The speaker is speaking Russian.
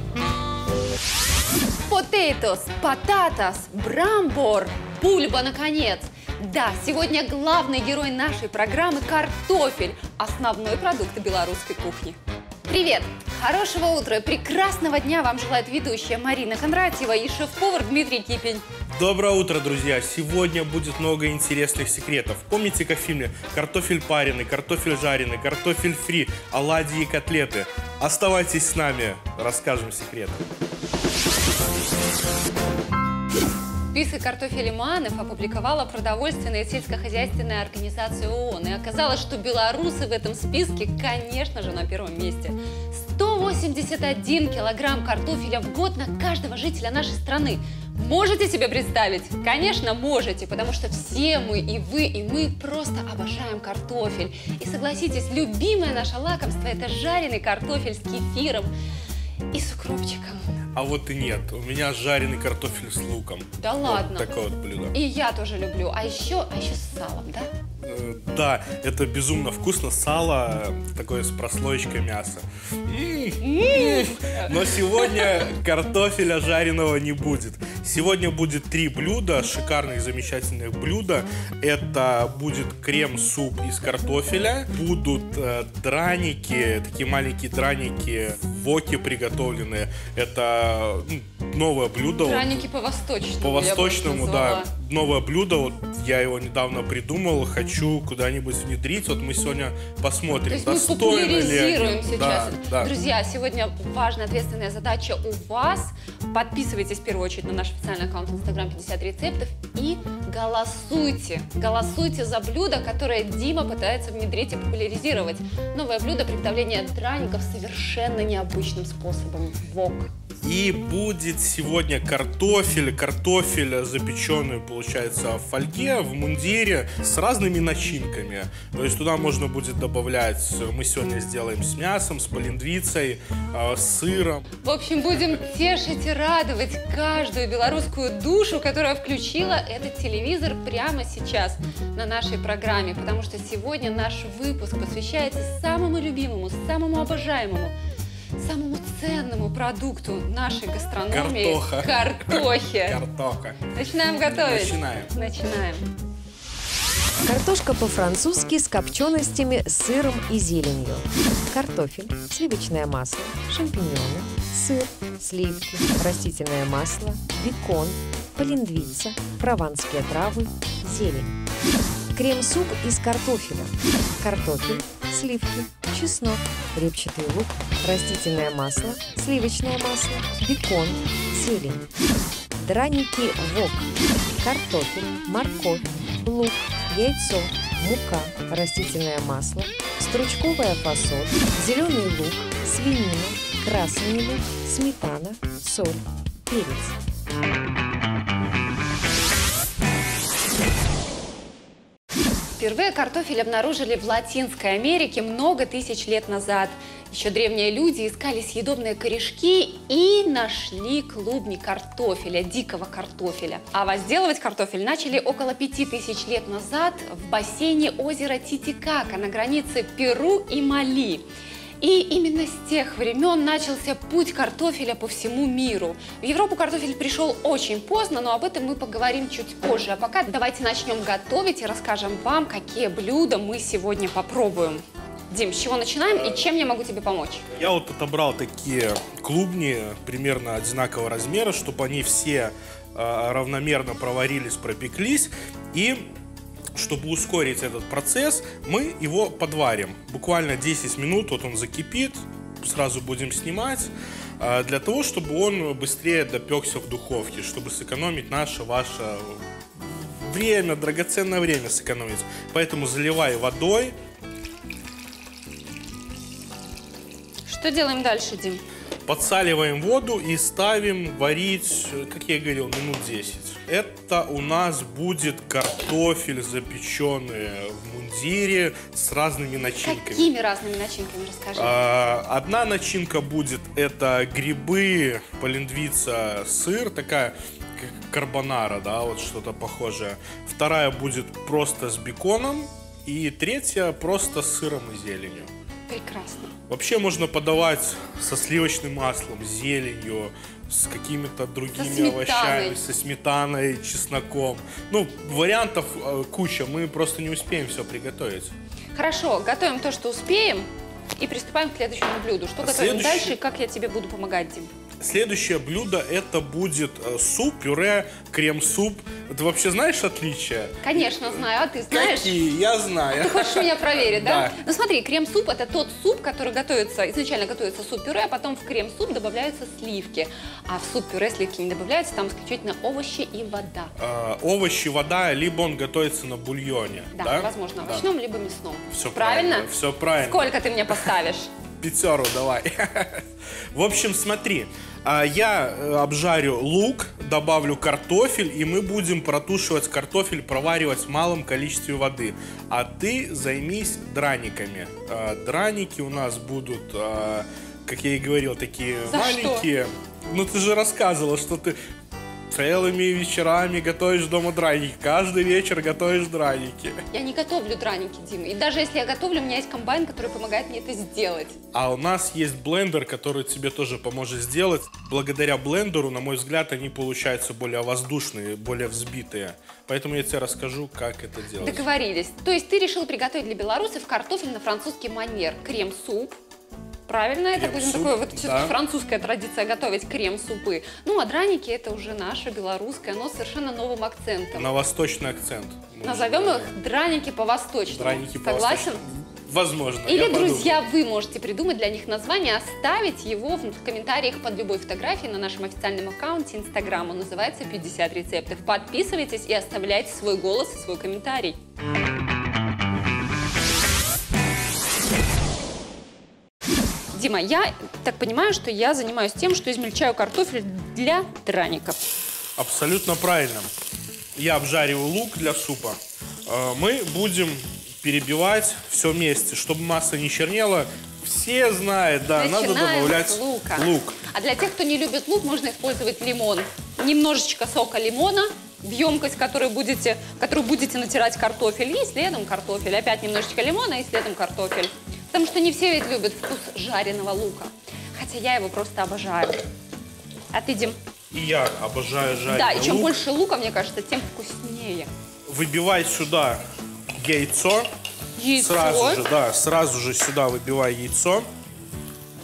Potatoes, потатос, брамбор, бульба, наконец. Да, сегодня главный герой нашей программы – картофель, основной продукт белорусской кухни. Привет! Хорошего утра прекрасного дня вам желает ведущая Марина Кондратьева и шеф-повар Дмитрий Кипень. Доброе утро, друзья! Сегодня будет много интересных секретов. Помните, как в фильме «Картофель пареный», «Картофель жареный», «Картофель фри», «Оладьи и котлеты»? Оставайтесь с нами, расскажем секреты. Список картофелеманов опубликовала продовольственная и сельскохозяйственная организация ООН. И оказалось, что белорусы в этом списке, конечно же, на первом месте. 181 килограмм картофеля в год на каждого жителя нашей страны. Можете себе представить? Конечно, можете, потому что все мы, и вы, и мы просто обожаем картофель. И согласитесь, любимое наше лакомство – это жареный картофель с кефиром и с укропчиком. А вот и нет. У меня жареный картофель с луком. Да Вот ладно? такое вот блюдо. И я тоже люблю. А еще, а еще с салом, да? Э, Да, это безумно вкусно. Сало э, такое с прослоечкой мяса. Но сегодня картофеля жареного не будет. Сегодня будет три блюда, шикарных, замечательных блюда. Это будет крем-суп из картофеля, будут э, драники, такие маленькие драники в воке приготовленные. Это ну, новое блюдо. Драники по-восточному. По я бы восточному, их да. Новое блюдо, вот я его недавно придумал, хочу куда-нибудь внедрить. Вот мы сегодня посмотрим, То есть мы достойно ли популяризируем они. сейчас. Да, да. Друзья, сегодня важная ответственная задача у вас. Подписывайтесь в первую очередь на наш официальный аккаунт Instagram 50 рецептов и голосуйте. Голосуйте за блюдо, которое Дима пытается внедрить и популяризировать. Новое блюдо приготовления драников совершенно необычным способом. Вок. И будет сегодня картофель, картофель запеченный, получается, в фольге, в мундире с разными начинками. То есть туда можно будет добавлять, мы сегодня сделаем с мясом, с полиндвицей, э, с сыром. В общем, будем тешить и радовать каждую белорусскую душу, которая включила этот телевизор прямо сейчас на нашей программе, потому что сегодня наш выпуск посвящается самому любимому, самому обожаемому, самому ценному продукту нашей гастрономии Картоха. – картохе. Картоха. Начинаем готовить? Начинаем. Начинаем. Картошка по-французски с копченостями, сыром и зеленью. Картофель, сливочное масло, шампиньоны, сыр, сливки, растительное масло, бекон, полиндвица, прованские травы, зелень. Крем-суп из картофеля. Картофель, сливки, чеснок, репчатый лук, растительное масло, сливочное масло, бекон, зелень. Драники вок. Картофель, морковь, лук, яйцо, мука, растительное масло, стручковая фасоль, зеленый лук, свинина, красный лук, сметана, соль, перец. Впервые картофель обнаружили в Латинской Америке много тысяч лет назад. Еще древние люди искали съедобные корешки и нашли клубни картофеля, дикого картофеля. А возделывать картофель начали около пяти тысяч лет назад в бассейне озера Титикака на границе Перу и Мали. И именно с тех времен начался путь картофеля по всему миру. В Европу картофель пришел очень поздно, но об этом мы поговорим чуть позже. А пока давайте начнем готовить и расскажем вам, какие блюда мы сегодня попробуем. Дим, с чего начинаем и чем я могу тебе помочь? Я вот отобрал такие клубни примерно одинакового размера, чтобы они все э, равномерно проварились, пропеклись. И чтобы ускорить этот процесс, мы его подварим. Буквально 10 минут, вот он закипит, сразу будем снимать, э, для того, чтобы он быстрее допекся в духовке, чтобы сэкономить наше, ваше время, драгоценное время сэкономить. Поэтому заливай водой, Что делаем дальше, Дим? Подсаливаем воду и ставим варить, как я и говорил, минут 10. Это у нас будет картофель запеченный в мундире с разными начинками. Какими разными начинками, расскажи. А, Одна начинка будет это грибы, полиндвица, сыр, такая карбонара, да, вот что-то похожее. Вторая будет просто с беконом. И третья просто с сыром и зеленью. Прекрасно. Вообще можно подавать со сливочным маслом, зеленью, с какими-то другими сметаной. овощами, со сметаной, чесноком. Ну, вариантов э, куча, мы просто не успеем все приготовить. Хорошо, готовим то, что успеем, и приступаем к следующему блюду. Что А готовим следующий- дальше как я тебе буду помогать, Дим? Следующее блюдо это будет э, суп, пюре, крем-суп. Ты вообще знаешь отличия? Конечно, знаю. А ты знаешь? Какие? Я знаю. Ты хочешь меня проверить, да? Да. Ну смотри, крем-суп это тот суп, который готовится, изначально готовится суп-пюре, а потом в крем-суп добавляются сливки. А в суп-пюре сливки не добавляются, там исключительно овощи и вода. Э, овощи, вода, либо он готовится на бульоне. Да, Да, возможно, овощном либо мясном. Все правильно? правильно. Все правильно. Сколько ты мне поставишь? Пятеру давай. В общем, смотри, а, я э, обжарю лук, добавлю картофель, и мы будем протушивать картофель, проваривать в малом количестве воды. А ты займись драниками. А, Драники у нас будут, а, как я и говорил, такие За маленькие. Ну ты же рассказывала, что ты целыми вечерами готовишь дома драники. Каждый вечер готовишь драники. Я не готовлю драники, Дима. И даже если я готовлю, у меня есть комбайн, который помогает мне это сделать. А у нас есть блендер, который тебе тоже поможет сделать. Благодаря блендеру, на мой взгляд, они получаются более воздушные, более взбитые. Поэтому я тебе расскажу, как это делать. Договорились. То есть ты решил приготовить для белорусов картофель на французский манер. Крем-суп. Правильно, это будем Крем-суп, такое вот да. все-таки французская традиция готовить крем-супы. Ну, а драники это уже наше белорусское, но совершенно новым акцентом. На восточный акцент. Назовем их драники по-восточному. Драники Согласен? по-восточному. Возможно. Или, я подумаю. друзья, вы можете придумать для них название, оставить его в комментариях под любой фотографией на нашем официальном аккаунте Инстаграм. Он называется 50 рецептов. Подписывайтесь и оставляйте свой голос и свой комментарий. Дима, я так понимаю, что я занимаюсь тем, что измельчаю картофель для драников. Абсолютно правильно. Я обжариваю лук для супа. Э, Мы будем перебивать все вместе, чтобы масса не чернела. Все знают, да, надо Начинаем добавлять с лука. лук. А для тех, кто не любит лук, можно использовать лимон. Немножечко сока лимона в емкость, которую будете, которую будете натирать картофель, и следом картофель. Опять немножечко лимона и следом картофель. Потому что не все ведь любят вкус жареного лука. Хотя я его просто обожаю. А ты, Дим? И я обожаю жареный да, и чем лук. больше лука, мне кажется, тем вкуснее. Выбивай сюда яйцо. Яйцо. Сразу же, да, сразу же сюда выбивай яйцо.